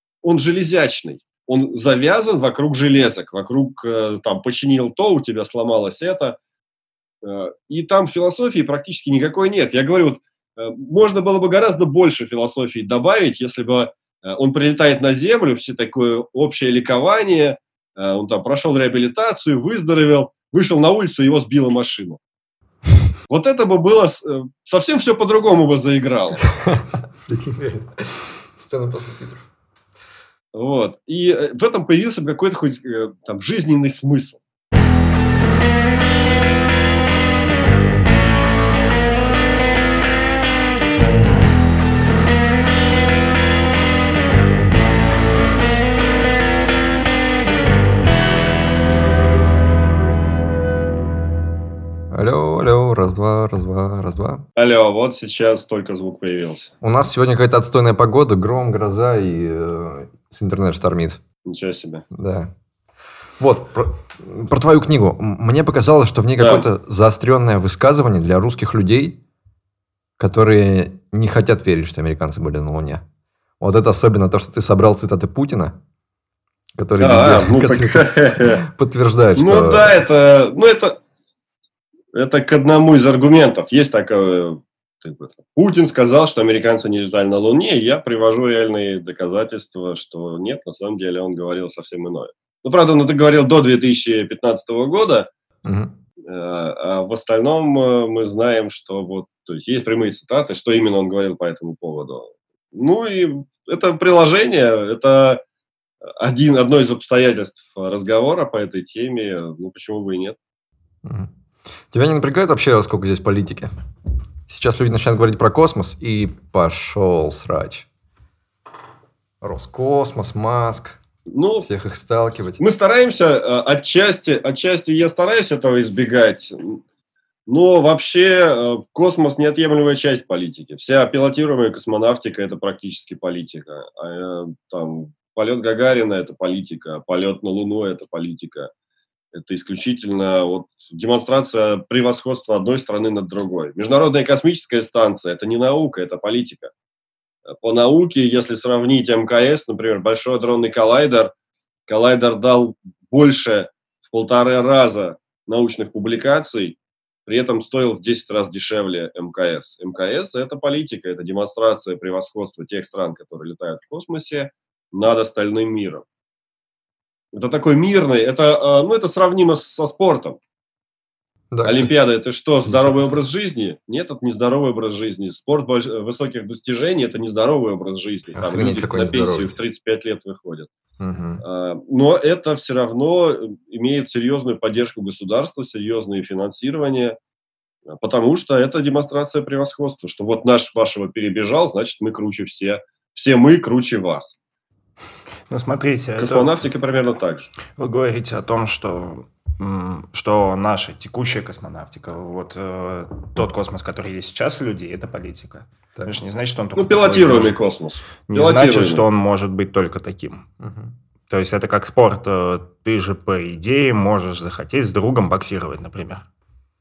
он железячный, он завязан вокруг железок, вокруг, э, там, починил то, у тебя сломалось это, э, и там философии практически никакой нет. Я говорю, вот, можно было бы гораздо больше философии добавить, если бы он прилетает на Землю, все такое общее ликование, он там прошел реабилитацию, выздоровел, вышел на улицу, его сбила машина. Вот это бы было, совсем все по-другому бы заиграло. Сцена после титров. Вот. И э, в этом появился какой-то хоть э, там жизненный смысл. Алло, алло, раз-два, раз-два, раз-два. Алло, вот сейчас только звук появился. У нас сегодня какая-то отстойная погода, гром, гроза и э, с интернет штормит. Ничего себе. Да. Вот, про, про твою книгу. Мне показалось, что в ней да. какое-то заостренное высказывание для русских людей, которые не хотят верить, что американцы были на Луне. Вот это особенно то, что ты собрал цитаты Путина, которые а, везде, ну, так... подтверждают, что... Ну да, это, ну это, это к одному из аргументов. Есть такое Путин сказал, что американцы не летали на Луне, и я привожу реальные доказательства, что нет, на самом деле он говорил совсем иное. Ну, правда, он это говорил до 2015 года, угу. а в остальном э, мы знаем, что вот, то есть есть прямые цитаты, что именно он говорил по этому поводу. Ну и это приложение, это один, одно из обстоятельств разговора по этой теме, ну почему бы и нет. Угу. Тебя не напрягает вообще, сколько здесь политики? Сейчас люди начинают говорить про космос, и пошел срач. Роскосмос, Маск, ну, всех их сталкивать. Мы стараемся, э, отчасти, отчасти я стараюсь этого избегать, но вообще э, космос – неотъемлемая часть политики. Вся пилотируемая космонавтика – это практически политика. А, э, там, полет Гагарина – это политика, полет на Луну – это политика. Это исключительно вот демонстрация превосходства одной страны над другой. Международная космическая станция – это не наука, это политика. По науке, если сравнить МКС, например, Большой адронный коллайдер, коллайдер дал больше в полтора раза научных публикаций, при этом стоил в 10 раз дешевле МКС. МКС – это политика, это демонстрация превосходства тех стран, которые летают в космосе над остальным миром. Это такой мирный, это, а, ну, это сравнимо со спортом. Да, Олимпиада – это что, здоровый образ жизни? Нет, это не здоровый образ жизни. Спорт больш... высоких достижений – это не здоровый образ жизни. Там Охренеть, люди на пенсию здоровье. в 35 лет выходят. Угу. Но это все равно имеет серьезную поддержку государства, серьезное финансирование, потому что это демонстрация превосходства, что вот наш вашего перебежал, значит, мы круче все. Все мы круче вас. Ну, смотрите. Космонавтика это... примерно так же. Вы говорите о том, что что наша текущая космонавтика, вот э, тот космос, который есть сейчас у людей, это политика. Так. Это же не значит, что он только... Ну, пилотируемый космос. Не значит, что он может быть только таким. Угу. То есть это как спорт. Э, ты же, по идее, можешь захотеть с другом боксировать, например.